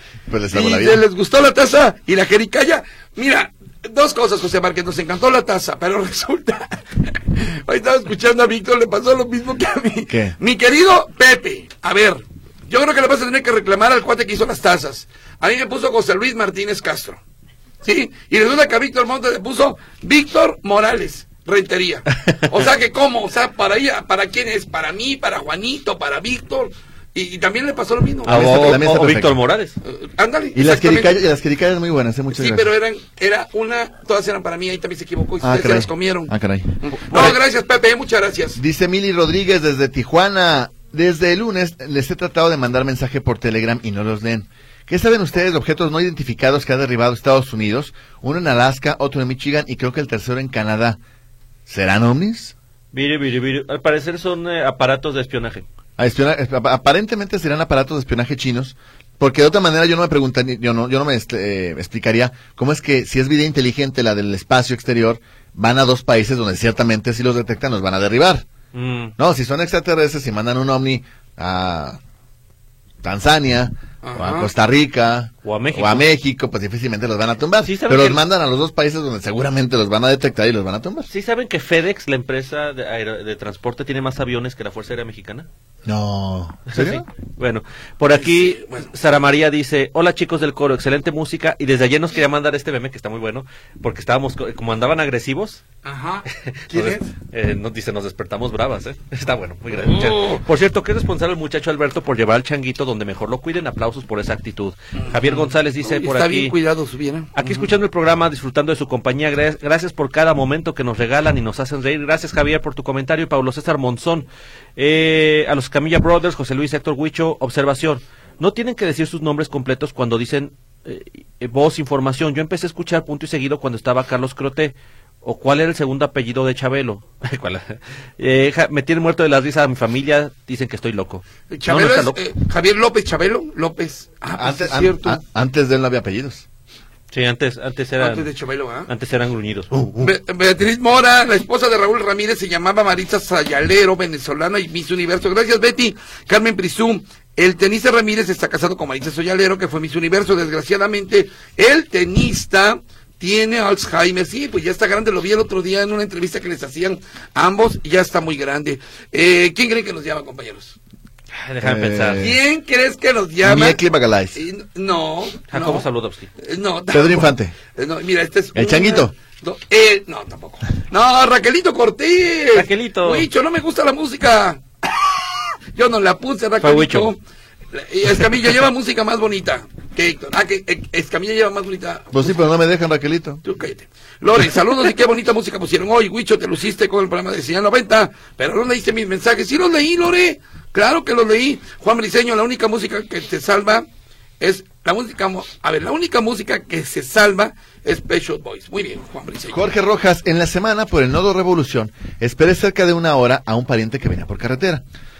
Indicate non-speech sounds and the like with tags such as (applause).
Pues les Sí, hago la vida. de- les gustó la taza y la jericaya. Mira, dos cosas, José Márquez, nos encantó la taza, pero (laughs) resulta. Hoy estaba escuchando a Víctor, le pasó lo mismo que a mí. ¿Qué? Mi querido Pepe, a ver, yo creo que le vas a tener que reclamar al cuate que hizo las tazas. A mí me puso José Luis Martínez Castro. ¿Sí? Y resulta que a Víctor Montes le puso Víctor Morales. Rentería. O sea que cómo, o sea, para ella, para quién es, para mí, para Juanito, para Víctor, y, y también le pasó lo mismo. Ah, mesa- o- la mesa o- o perfecta. Víctor Morales. Eh, Ándale. Y las exactamente. quericayas, y las quericayas muy buenas, ¿eh? muchas Sí, gracias. pero eran, era una, todas eran para mí, ahí también se equivocó y Ah, ustedes se caray. las comieron. Ah, caray. No, gracias Pepe, eh, muchas gracias. Dice Mili Rodríguez desde Tijuana. Desde el lunes les he tratado de mandar mensaje por Telegram y no los leen. ¿Qué saben ustedes de objetos no identificados que ha derribado Estados Unidos? Uno en Alaska, otro en Michigan y creo que el tercero en Canadá. ¿Serán ovnis? Mire, mire, mire. Al parecer son eh, aparatos de espionaje. A espiona- Ah, ap- Aparentemente serán aparatos de espionaje chinos, porque de otra manera yo no me preguntaría, yo no, yo no me este, eh, explicaría cómo es que si es vida inteligente la del espacio exterior, van a dos países donde ciertamente si los detectan los van a derribar. Mm. No, si son extraterrestres y mandan un ovni a Tanzania o Ajá. a Costa Rica O a México. México, pues difícilmente los van a tumbar. Sí, ¿saben pero que- los mandan a los dos países donde seguramente los van a detectar y los van a tumbar. ¿Sí saben que FedEx, la empresa de, aero- de transporte, tiene más aviones que la Fuerza Aérea Mexicana? No. ¿En serio? Sí. Bueno, por aquí Sí, bueno. Sara María dice, hola chicos del coro, excelente música. Y desde ayer nos quería mandar este meme que está muy bueno, porque estábamos, co- como andaban agresivos, Ajá. nos, ¿Quién es? des- eh, nos dice, nos despertamos bravas, ¿eh? (laughs) Está bueno, muy grande. Oh. Por cierto, qué responsable el muchacho Alberto por llevar al changuito donde mejor lo cuiden. Aplausos por esa actitud. Javier González dice Uy, por Está aquí. bien ¿eh? cuidado, subiera. Aquí escuchando el programa, disfrutando de su compañía, gra- gracias por cada momento que nos regalan y nos hacen reír. Gracias Javier por tu comentario y Pablo César Monzón. Eh, a los Camilla Brothers, José Luis Héctor Huicho, observación. No tienen que decir sus nombres completos cuando dicen eh, eh, voz, información. Yo empecé a escuchar punto y seguido cuando estaba Carlos Crote. ¿O cuál era el segundo apellido de Chabelo? (laughs) ¿Cuál? Eh, ja- me tiene muerto de la risa a mi familia, dicen que estoy loco. No, no Chabelo está es, loco. eh, Javier López, Chabelo López. Ah, pues Antes, es an- cierto. a- antes de él no había apellidos. Sí, antes, antes eran, Antes de Chabelo, ¿ah? antes eran gruñidos. Be- Beatriz Mora, la esposa de Raúl Ramírez, se llamaba Maritza Sayalero, venezolana y Miss Universo. Gracias, Betty. Carmen Prisú, el tenista Ramírez está casado con Maritza Sayalero, que fue Miss Universo. Desgraciadamente, el tenista tiene Alzheimer. Sí, pues ya está grande. Lo vi el otro día en una entrevista que les hacían ambos. y Ya está muy grande. Eh, ¿Quién cree que nos llama, compañeros? Ay, Déjame Eh, pensar. ¿Quién crees que nos llama? Miekli Bagalais. Eh, No. Jacobo no. Saludowski. Eh, No, tampoco. Pedro Infante. Eh, No, mira, este es. El Changuito. do- eh, no, tampoco. No, Raquelito Cortés. Raquelito. Huicho, no me gusta la música. (coughs) Yo no la puse, Raquelito. Huicho. La- y Escamilla lleva música más bonita que Héctor. Ah, que eh, Escamilla lleva más bonita. Pues sí, pero no me dejan, Raquelito. Tú cállate. Lore, saludos y qué bonita música pusieron hoy. Huicho, te luciste con el programa de Señal 90, pero no leíste mis mensajes. Sí los leí, Lore. Claro que los leí. Juan Briceño, la única música que te salva es la música, mo- a ver, la única música que se salva es Special Boys. Muy bien, Juan Briceño. Jorge Rojas, en la semana por el nodo Revolución, esperé cerca de una hora a un pariente que venía por carretera.